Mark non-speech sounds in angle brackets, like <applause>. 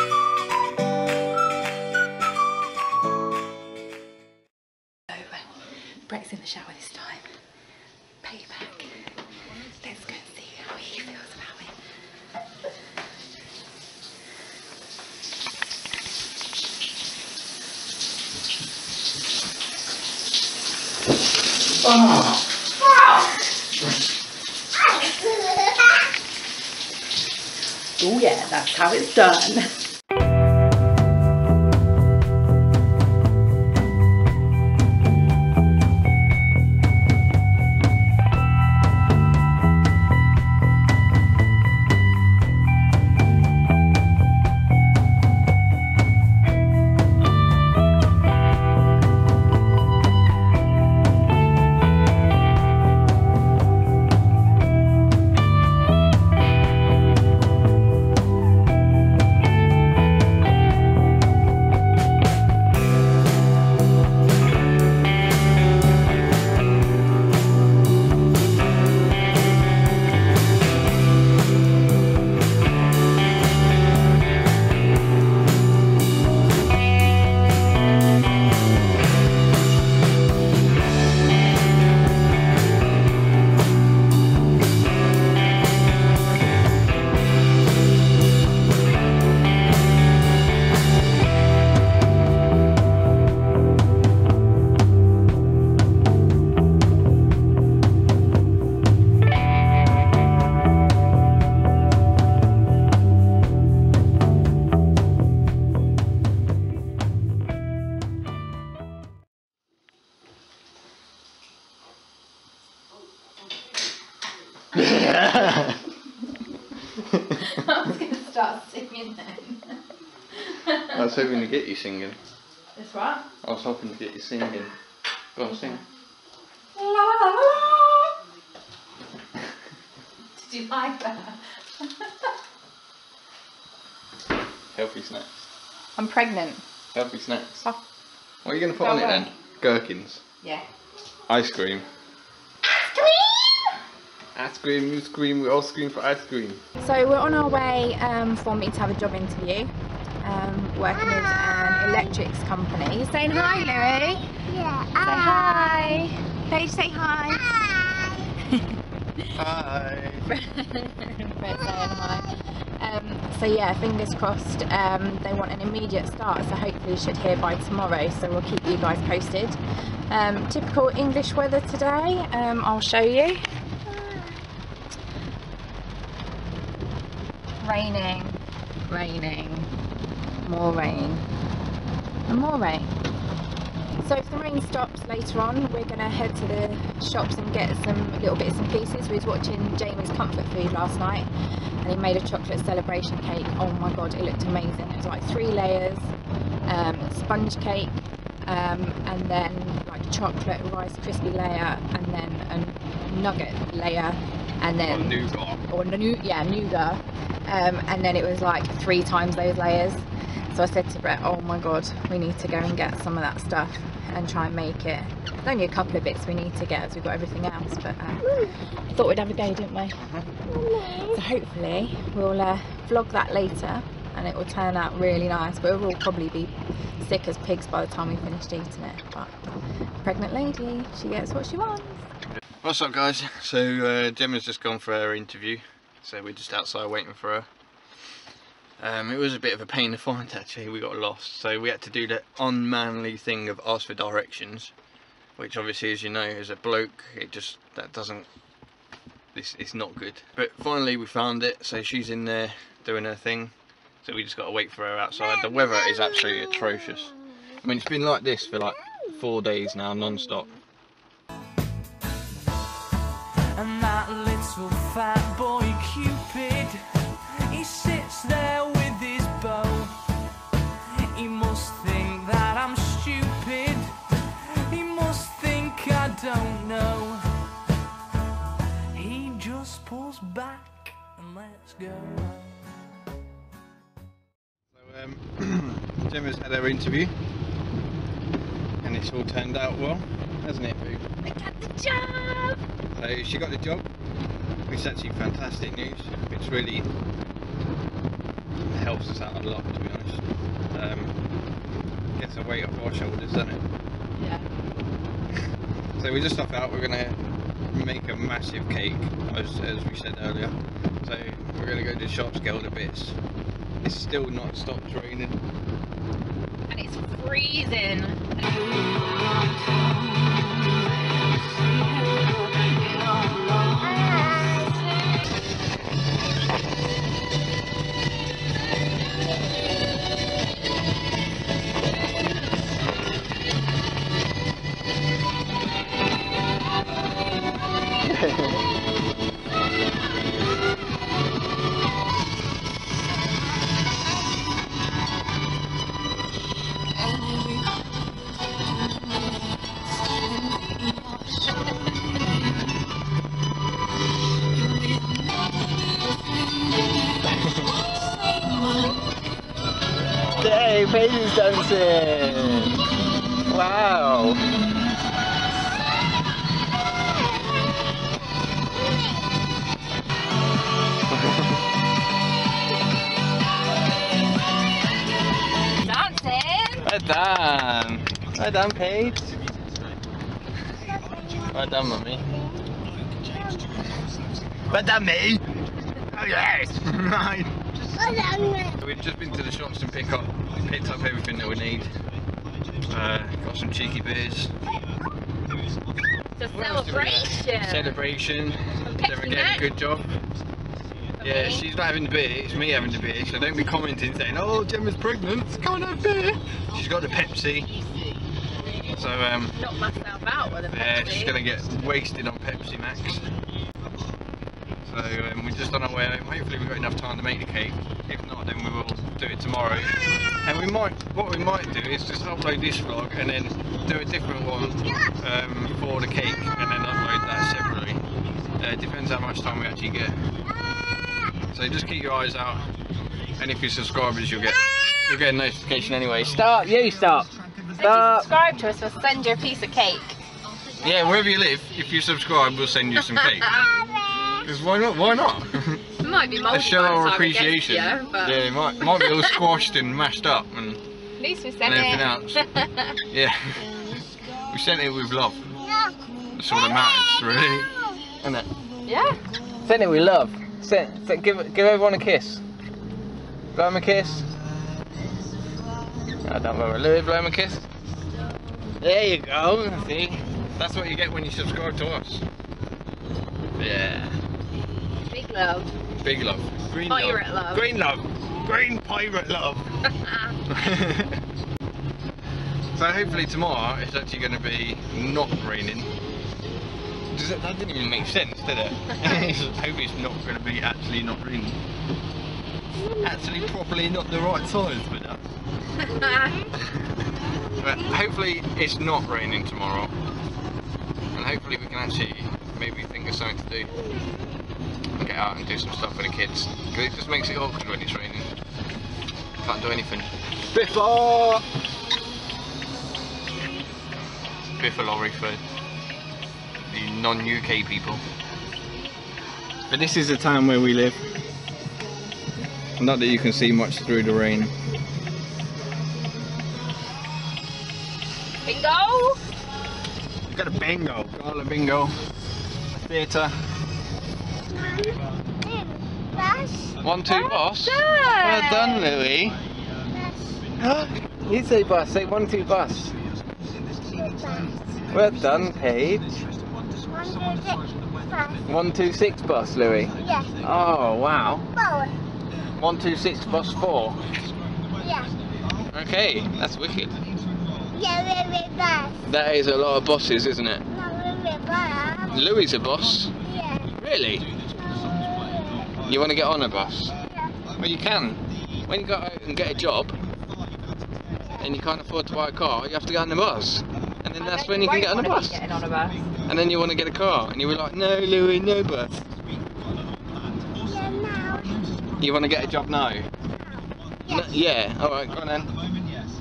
Over. Brett's in the shower this time. Payback. Let's go and see how he feels about it. Oh yeah, that's how it's done. <laughs> I was gonna start singing then. I was hoping to get you singing. That's right. I was hoping to get you singing. Go on, sing. La, la, la, la. Did you like that? Healthy snacks. I'm pregnant. Healthy snacks. Oh. What are you going to put Go on it then? Gherkins. Yeah. Ice cream. Ice cream, you scream, we all scream for ice cream. So we're on our way um, for me to have a job interview, um, working with an electrics company. You saying hi, Louie? Yeah. Say hi. Paige, say hi. Hi. Brett's <laughs> saying hi. Um, so yeah, fingers crossed. Um, they want an immediate start, so hopefully you should hear by tomorrow. So we'll keep you guys posted. Um, typical English weather today. Um, I'll show you. Raining, raining, more rain, and more rain. So if the rain stops later on, we're going to head to the shops and get some little bits and pieces. We was watching Jamie's comfort food last night and he made a chocolate celebration cake. Oh my god, it looked amazing. It was like three layers, um, sponge cake, um, and then like chocolate rice crispy layer, and then a nugget layer, and then Or nougat. or nu- yeah, nougat. Um, and then it was like three times those layers. So I said to Brett, oh my god, we need to go and get some of that stuff and try and make it. There's only a couple of bits we need to get as we've got everything else, but uh, I thought we'd have a go, didn't we? So hopefully we'll uh, vlog that later and it will turn out really nice. But we'll probably be sick as pigs by the time we finished eating it. But pregnant lady, she gets what she wants. What's up guys? So uh, Jemma's just gone for her interview. So we're just outside waiting for her. Um, it was a bit of a pain to find actually, we got lost. So we had to do the unmanly thing of ask for directions. Which obviously as you know, as a bloke, it just, that doesn't, this it's not good. But finally we found it, so she's in there doing her thing. So we just got to wait for her outside. The weather is absolutely atrocious. I mean it's been like this for like four days now, non-stop. Little fat boy Cupid, he sits there with his bow. He must think that I'm stupid. He must think I don't know. He just pulls back and lets go. So, um, <clears throat> Jemma's had her interview and it's all turned out well, hasn't it, Boo? I got the job! So she got the job. It's actually fantastic news. It's really helps us out a lot, to be honest. Um, gets a weight off our shoulders, doesn't it? Yeah. <laughs> So we just stuff out. We're gonna make a massive cake, as, as we said earlier. So we're gonna go to the shops, get all the bits. It's still not stopped raining. And it's freezing. Hey, Paisley's dancing! Wow! Dancing. Well done! Well done, Paige! Well done, mummy. Well done, me! Oh yes! <laughs> right! We've just been to the shops and pick up, picked up everything that we need. Uh, got some cheeky beers. It's a get? celebration. Celebration. Pepsi Sarah did a good job. Yeah, she's not having the beer, it's me having the beer, so don't be commenting saying, oh, Jemma's pregnant, come and have beer. She's got the Pepsi. So, um, Knock myself out with a yeah, she's going to get wasted on Pepsi Max. So, um, we're just on our way home. Hopefully, we've got enough time to make the cake. If not, then we will do it tomorrow. And we might, what we might do is just upload this vlog and then do a different one um, for the cake and then upload that separately. Uh, it depends how much time we actually get. So just keep your eyes out, and if you're subscribers, you'll get you'll get a notification anyway. Stop! You stop! If you Stop! subscribe to us, we'll send you a piece of cake. Yeah, wherever you live, if you subscribe, we'll send you some cake. <laughs> Because why not? Why not? It might be <laughs> multiple show our time it gets appreciation. but Yeah, it might might be all squashed and mashed up, and at least we sent and everything it. else. <laughs> yeah, we sent it with love. That's all that matters, really. Isn't it? yeah. Send it with love. Send, send, give give everyone a kiss. Blow him a kiss. I don't know. Louis, blow him a kiss. There you go. See, that's what you get when you subscribe to us. Yeah, love. big love. Green Pirate love. Green love. Green pirate love. <laughs> <laughs> so hopefully tomorrow it's actually going to be not raining. Does it, that didn't even make sense, did it? <laughs> hopefully it's not going to be actually not raining. Actually properly not the right size for that. Uh, but hopefully it's not raining tomorrow. And hopefully we can actually maybe think of something to do. And get out and do some stuff with the kids. Because it just makes it awkward when it's raining. Can't do anything. Biffa! Biffa lorry for the non-UK people. But this is the town where we live. Not that you can see much through the rain. Bingo. Got a bingo. Got a bingo. Theatre. One, two, boss. Well done, Louis. you say bus. Say one, two, bus. Well done, Paige. One, two, six, bus, Louis. Yes. Oh, wow. Four. One, two, six, bus, four. Yeah. Okay, that's wicked. Yeah, we we bus. That is a lot of buses, isn't it? No, we we bus. Louis a boss. Yeah. Really? You want to get on a bus? yeah. Well, you can. When you go out and get a job and you can't afford to buy a car, you have to get on the bus. And then that's when you can get on the bus. On a bus. And then you want to get a car and you were like, no, Louis, no bus. Yeah. You want to get a job now? No, yeah, alright, go on then.